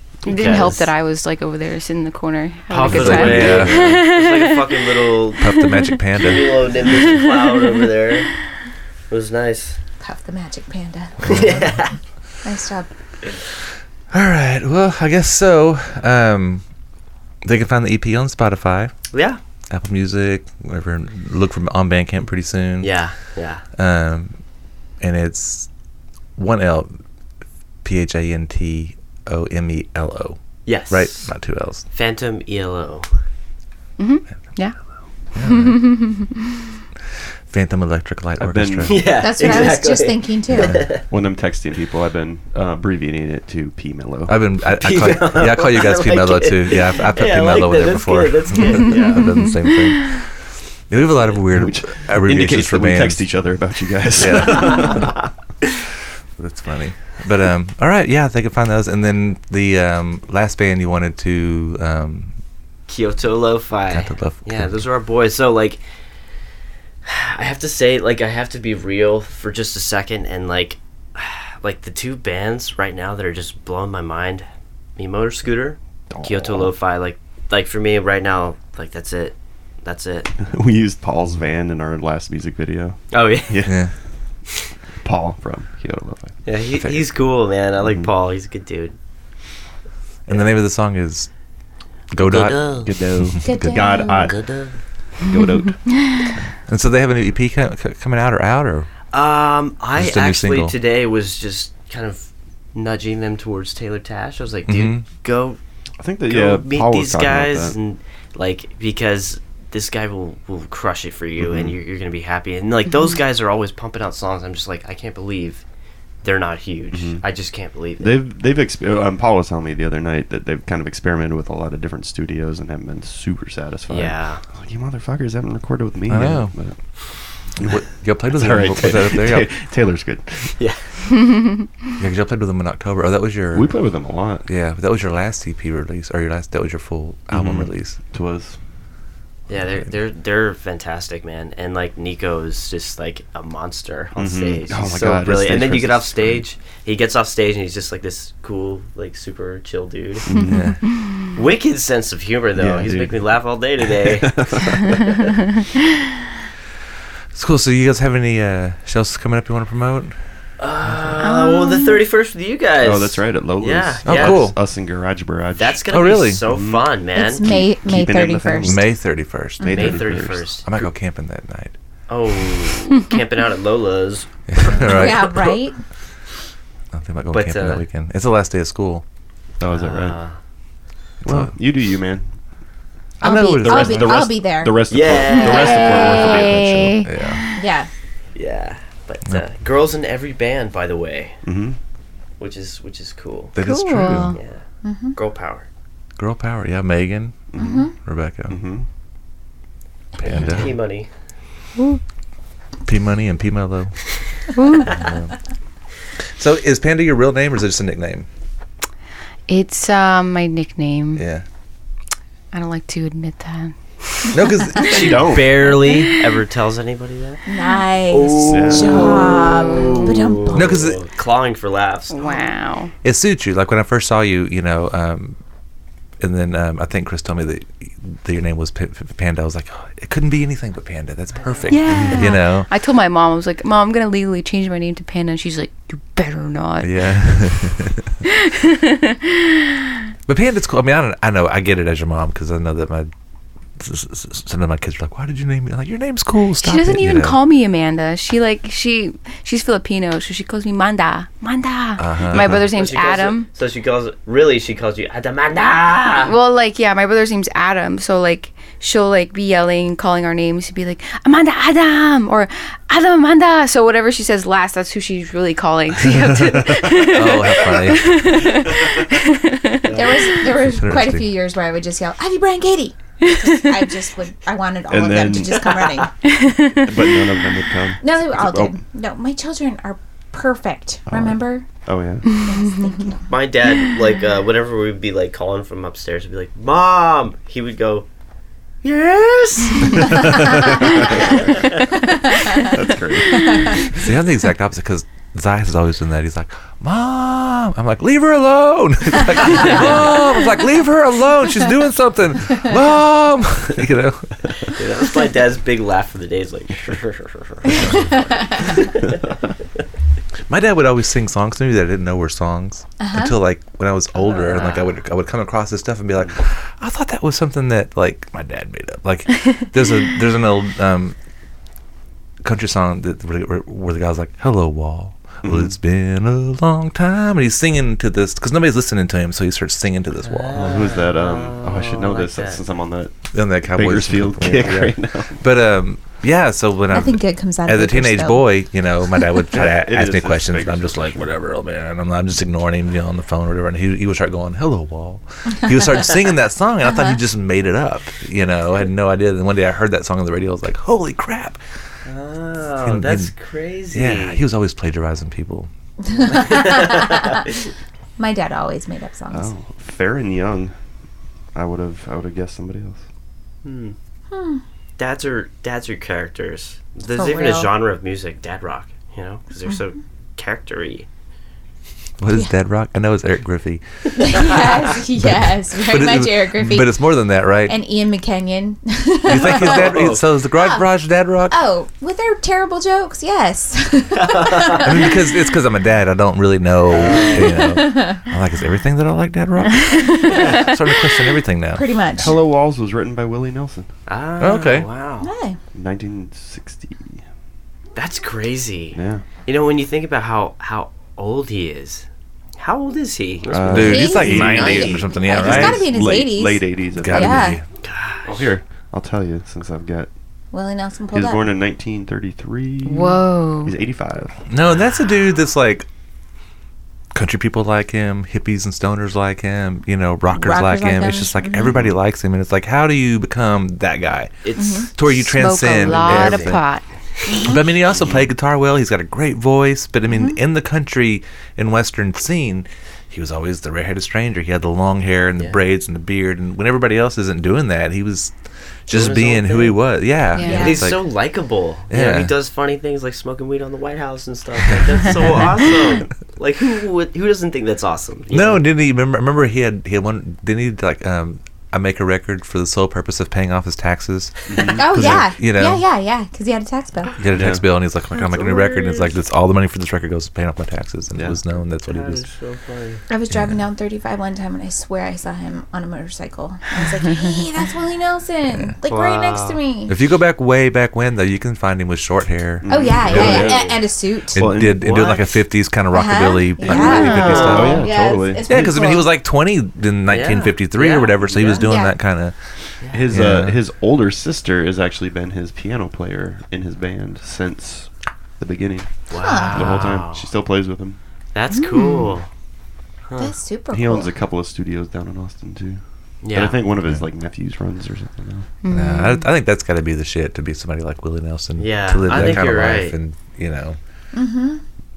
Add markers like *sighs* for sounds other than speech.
It didn't help that I was like over there sitting in the corner puffed having a it good time. away. Yeah. It's like a fucking little Puff the Magic *laughs* Panda. little nimbus and cloud over there. It *laughs* was nice. Puff the magic panda. nice job. All right. Well, I guess so. Um, they can find the EP on Spotify, Yeah. Apple Music, whatever. Look for on Bandcamp pretty soon. Yeah. Yeah. Um, and it's one L, P H A N T O M E L O. Yes. Right, not two L's. *laughs* Phantom E ELO. *laughs* Yeah. Phantom Electric Light I've been- Orchestra. Yeah. That's what I was just thinking too. When I'm texting people, I've been uh, abbreviating it to P Mellow. I've been. I, I call you, yeah, I call you guys *laughs* I like P-Mellow it. too. Yeah, I, I put Yeah, I P-Mellow like in there that. That's before. good, *laughs* that's good, yeah. I've done the same thing. Yeah, *laughs* we have a lot of weird Which abbreviations indicates for that we bands. text each other about you guys. *laughs* That's funny. But um, all right, yeah, they can find those. And then the um, last band you wanted to um, Kyoto Lo-Fi. Kyoto Lo-Fi. Yeah, those are our boys. So like, I have to say, like, I have to be real for just a second, and like, *sighs* like the two bands right now that are just blowing my mind, me Motor Scooter, Kyoto Lo-Fi. Like, like for me right now, like that's it, that's it. we used Paul's van in our last music video. Oh yeah, yeah. yeah, Paul from Kyoto Lo-Fi. he, Mm-hmm. he's cool, man. I like Paul. He's a good dude. *laughs* and the name of the song is Godot. Good day. God, I, Godot. And so they have a new EP co- co- coming out or out or Um, I Just a new actually single. today was just kind of nudging them towards Taylor Tash. I was like, dude, Mhm. go I think that go Mm-hmm. yeah, meet Paul was these talking about that. guys and like because this guy will will crush it for you Mm-hmm. and you're, you're gonna be happy and like those guys are always pumping out songs i'm just like i can't believe they're not huge i just can't believe it Mm-hmm. They've they've exp- um, Paul was telling me the other night that they've kind of experimented with a lot of different studios and haven't been super satisfied. yeah I was like, you motherfuckers haven't recorded with me. I yet." know. But, what, y'all played with it's them? all right. was that up there? Y'all, yeah, Ta- Taylor's good. you y'all played with them in October. Oh, that was your We played with them a lot. yeah, that was your last EP release or your last that was your full album Mhm. release. It was yeah they're they're they're fantastic man and like nico is just like a monster on Mhm. stage Oh He's my so God, his brilliant and stage then you get off presence is great. stage he gets off stage and he's just like this cool like super chill dude Mm-hmm. *laughs* Yeah. wicked sense of humor though Yeah, he's dude. making me laugh all day *laughs* today It's cool. So you guys have any uh, shows coming up you want to promote? Uh, well, the thirty first with you guys. Oh, that's right. At Lola's. Yeah, Oh, yeah. cool. Us and Garage Barrage. That's gonna Oh, be really? so Mm-hmm. fun, man. It's May May keeping in the thirty family. first. May thirty first. May May 31st. thirty first. I might go camping that night. *laughs* Oh, camping out at Lola's. All *laughs* right. Yeah, right. I think I might go But, camping that uh, weekend. It's the last day of school. Oh, is that right? Uh, Well, you do you, man. I I'll know be, the I'll, rest- be, the I'll rest- be there. The rest of Yeah. the, the rest of Fort Worth will be at that Yeah. show. yeah, yeah, but uh, girls in every band, by the way, Mhm. which is which is cool. that is Cool. true. Yeah, Mm-hmm. girl power. Girl power. Yeah, Megan, Mm-hmm. Rebecca, Mhm. Hey, Panda, money. P Money, and P Mello. *laughs* Yeah. so is Panda your real name or is it just a nickname? It's um, my nickname. Yeah. I don't like to admit that. No, because She don't. barely *laughs* ever tells anybody that. nice Yeah. job. um, Ba-dum-bum. no, because Clawing for laughs. Wow. it suits you. Like when I first saw you, you know, um, and then um, I think Chris told me that, that your name was P- P- Panda. I was like, "Oh, it couldn't be anything but Panda. That's *laughs* perfect. Yeah. You know? I told my mom, I was like, Mom, I'm going to legally change my name to Panda. And she's like, You better not. Yeah. *laughs* but Panda's cool. I mean, I, don't, I know, I get it as your mom because I know that my s- s- s- some of my kids are like, why did you name me? I'm like, your name's cool. Stop *laughs* She doesn't it," you even know? call me Amanda. She like she she's Filipino, so she calls me Manda. Manda. Uh-huh. My brother's So name's she calls it- Adam. so she calls it. Really, she calls you Adamanda. Well, like yeah, my brother's name's Adam, so like she'll like be yelling, calling our names, she'd be like Amanda Adam or Adam Amanda. So whatever she says last, that's who she's *laughs* really calling. *laughs* So you have to Oh, how *laughs* funny. There was there was quite a Interesting. few years where I would just yell, "Ivy, Brian, Katie." I just would. I wanted all And of them then- to just come running. Mm-hmm. But none of them would come. *laughs* No, they were all Oh. dead. No, my children are perfect. Remember? Oh yeah. *laughs* my dad like uh, whenever we would be like calling from upstairs would be like mom he would go yes Oh, *laughs* That's *laughs* great. See, I'm the exact opposite because Zai has always done that. He's like, Mom. I'm like, leave her alone. *laughs* He's *laughs* like, Mom. I'm like, leave her alone. She's doing something. Mom. *laughs* you know? You know, that's my dad's big laugh for the day is like *laughs* My dad would always sing songs to me that I didn't know were songs until like when I was older, and like I would I would come across this stuff and be like, I thought that was something that like my dad made up. Like there's a there's an old um, country song that where, where- where the guy's like, "Hello, wall." Well, it's been a long time, and he's singing to this because nobody's listening to him, so he starts singing to this wall. Well, who's that? Um, oh, I should know like this that. since I'm on that And that Cowboys Bakersfield yeah, kick yeah. right now. But um, yeah. So when I'm, Nothing good comes out of as a Bakersfield. teenage boy, you know, my dad would try to *laughs* It ask me is just questions, and I'm Bakersfield just like, whatever, old man. I'm, I'm just ignoring him, you know, on the phone or whatever. And he, he would start going, hello, Wall. He would start singing that song, and I Uh-huh. thought he just made it up. You know, I had no idea. Then one day I heard that song on the radio. I was like, holy crap. oh that's crazy Yeah, *laughs* he was always plagiarizing people. My dad always made up songs. Oh, fair and young. I would have. I would have guessed somebody else. Hmm. dads are dads are characters there's For even a real. genre of music dad rock you know because they're so charactery What is Dead Rock? I know it's Eric *laughs* Griffey. *laughs* yes, *laughs* yes, very it- much Eric Griffey But it's more than that, right? and Ah. Ian McKenyon. you think his *laughs* Oh. dad? *laughs* So is the garage, garage Dead Rock? oh, with their terrible jokes, yes. *laughs* *laughs* I mean, because it's because I'm a dad. I don't really know. You know. I'm like, is everything that I like Dad Rock? I'm starting to question everything now. Pretty much. Hello Walls was written by Willie Nelson, Oh, Ah, Okay. Wow. Hi. 1960. That's crazy. Yeah. You know, when you think about how how old he is, how old is he? Uh, Dude, he's like He's 90 90. or something. Yeah, He's right? gotta be in his late, 80s. Late 80s. I Gotta think. Yeah. be. Oh, here. I'll tell you since I've got. Willie Nelson He pulled was up. born in 1933. Whoa. He's 85. No, and that's a dude that's like country people like him, hippies and stoners like him, you know, rockers, Rockers like, like him. him. It's just like everybody likes him, and it's like, how do you become that guy It's to where you Smoke transcend a lot of everything? pot. But I mean, he also played guitar well. He's got a great voice. But I mean, in the country and western scene, he was always the rare-headed stranger. He had the long hair and the Yeah. braids and the beard, and when everybody else isn't doing that, he was just Doing his being own who he thing. was. Yeah, Yeah. And Yeah. it's he's like- so likable. Yeah, Yeah. he does funny things like smoking weed on the White House and stuff. Like, that's so awesome. Like who would, who doesn't think that's awesome? you No, know? didn't he? Remember, remember he had he had one. Didn't he like um? I make a record for the sole purpose of paying off his taxes. Oh 'Cause yeah, of, you know- yeah, yeah, yeah. Because he had a tax bill. He had a tax bill, and he's like, "I'm making a new record." And it's like, "That's all the money for this record goes to paying off my taxes." And Yeah. it was known that's what he That was. is so funny. I was driving down 35 one time, and I swear I saw him on a motorcycle. I was *laughs* like, "Hey, that's Willie Nelson! Like right next to me." If you go back way back when, though, you can find him with short hair. Oh yeah, yeah, Yeah. yeah, And, and a suit. And Well, and did and doing like a what? '50s kind of rockabilly, Uh-huh. like, early 50s Oh, stuff. yeah, totally. it's Yeah, pretty because I mean, he cool. was like 20 in 1953 Yeah. or whatever, so he was Yeah. doing Yeah. that kind of. His uh, Yeah. his older sister has actually been his piano player in his band since the beginning. Wow. The whole time. She still plays with him. That's cool. That's Oh, super. He cool. owns a couple of studios down in Austin too. Yeah. But I think one of his like nephews runs or something. Now. Mm-hmm. Nah, I, I think that's got to be the shit to be somebody like Willie Nelson. Yeah, to live I that think kind of you're life right. and you know, Mm-hmm.